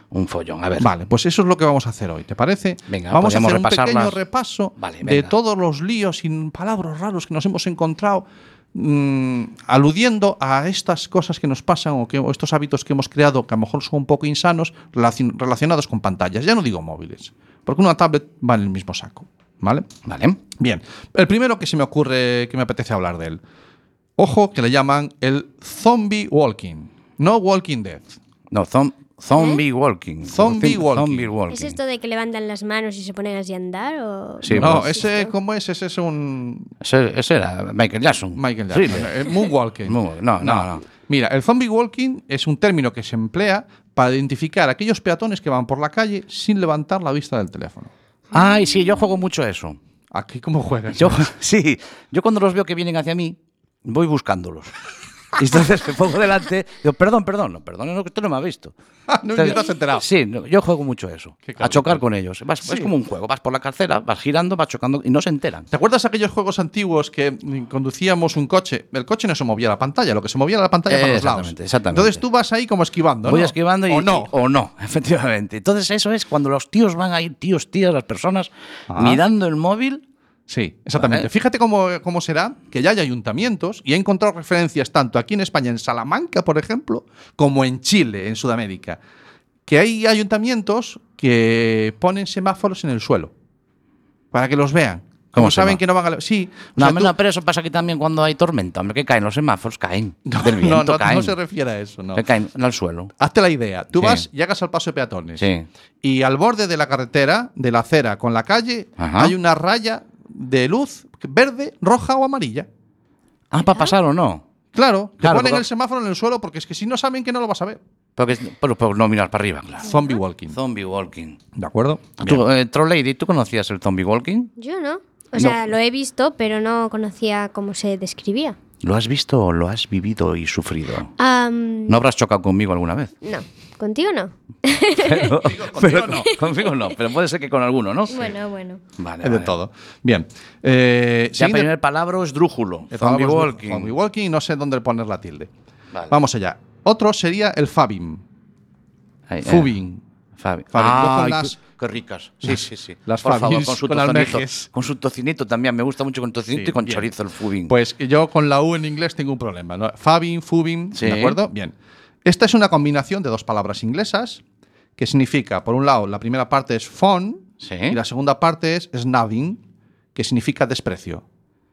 un follón. A ver. Vale, pues eso es lo que vamos a hacer hoy, ¿te parece? Venga, vamos a podríamos hacer un repasar pequeño las- repaso Vale, de venga. todos los líos sin palabras raros que nos hemos encontrado mm, aludiendo a estas cosas que nos pasan o, que, o estos hábitos que hemos creado que a lo mejor son un poco insanos relacion- relacionados con pantallas. Ya no digo móviles, porque una tablet va en el mismo saco, ¿vale? Vale. Bien, el primero que se me ocurre que me apetece hablar de él. Ojo que le llaman el zombie walking, no walking dead. No, zom- zombie walking. Zombie walking. Zombie walking. ¿Eh? ¿Es esto de que levantan las manos y se ponen así a andar? O... Sí, no, pues- ese, ¿cómo es? Ese es un, Ese, ese era Michael Jackson. Michael Jackson. Thriller. Eh, Moonwalking. Moonwalk- no, no, no. Mira, el zombie walking es un término que se emplea para identificar a aquellos peatones que van por la calle sin levantar la vista del teléfono. Ay, sí, yo juego mucho eso. Aquí cómo juegas. Yo, sí, yo cuando los veo que vienen hacia mí, voy buscándolos. Y entonces me pongo delante, digo, perdón, perdón, no, perdón, no, que tú no me has visto. Ah, no, Entonces, ni te has enterado. Sí, no, yo juego mucho eso, Qué a cabrón. chocar con ellos. Vas- Es como un juego, vas por la carcera, vas girando, vas chocando y no se enteran. ¿Te acuerdas aquellos juegos antiguos que mm, conducíamos un coche? El coche no se movía la pantalla, lo que se movía era la pantalla para los lados. Exactamente, exactamente. Entonces tú vas ahí como esquivando. Voy ¿no? esquivando y O no. o no, efectivamente. Entonces eso es cuando los tíos van ahí, tíos, tías, las personas, Ah. mirando el móvil. Sí, exactamente. Vale. Fíjate cómo, cómo será que ya hay ayuntamientos y he encontrado referencias tanto aquí en España, en Salamanca, por ejemplo, como en Chile, en Sudamérica, que hay ayuntamientos que ponen semáforos en el suelo para que los vean. ¿Cómo Como saben sema- que no van a... le- Sí, o No, sea, tú- no, pero eso pasa aquí también cuando hay tormenta, hombre, que caen los semáforos, caen. del viento, no, no, caen. no se refiere a eso, no. Que caen al suelo. Hazte la idea. Tú Sí. vas, llegas al paso de peatones Sí. y al borde de la carretera, de la acera con la calle, Ajá. hay una raya de luz verde, roja o amarilla. Ah, para pasar o no. Claro, te Claro, ponen porque- el semáforo en el suelo porque es que si no saben que no lo vas a ver. Porque es por, por no mirar para arriba, claro. Zombie walking. Zombie Walking. ¿De acuerdo? Bien. Tú, eh, Troll Lady, ¿tú conocías el Zombie Walking? Yo no. O sea, lo he visto, pero no conocía cómo se describía. ¿Lo has visto o lo has vivido y sufrido? Am, Ah. ¿No habrás chocado conmigo alguna vez? no. ¿Contigo no? Pero, pero- Conmigo no, pero puede ser que con alguno, ¿no? Bueno, bueno. Vale, Es de vale. todo. Bien. Eh, Ya, siguiente- primer palabra es drújulo. el Zombie famoso Walking. Zombie walking, no sé dónde poner la tilde. Vale. Vamos allá. Otro sería el Fabim. Ahí, eh, Fubin. Fabi. Fabi, vos con Ay, las- qué- qué ricas. Sí, sí, sí. las Por favor, Fabis con su con tocinito. almejes. Con su tocinito también. Me gusta mucho con tocinito Sí, y con bien. chorizo el fubín. Pues yo con la U en inglés tengo un problema. ¿no? Fabin, Fubin, Sí. ¿de acuerdo? Bien. Esta es una combinación de dos palabras inglesas que significa, por un lado, la primera parte es fon Sí. y la segunda parte es snubbing, que significa desprecio.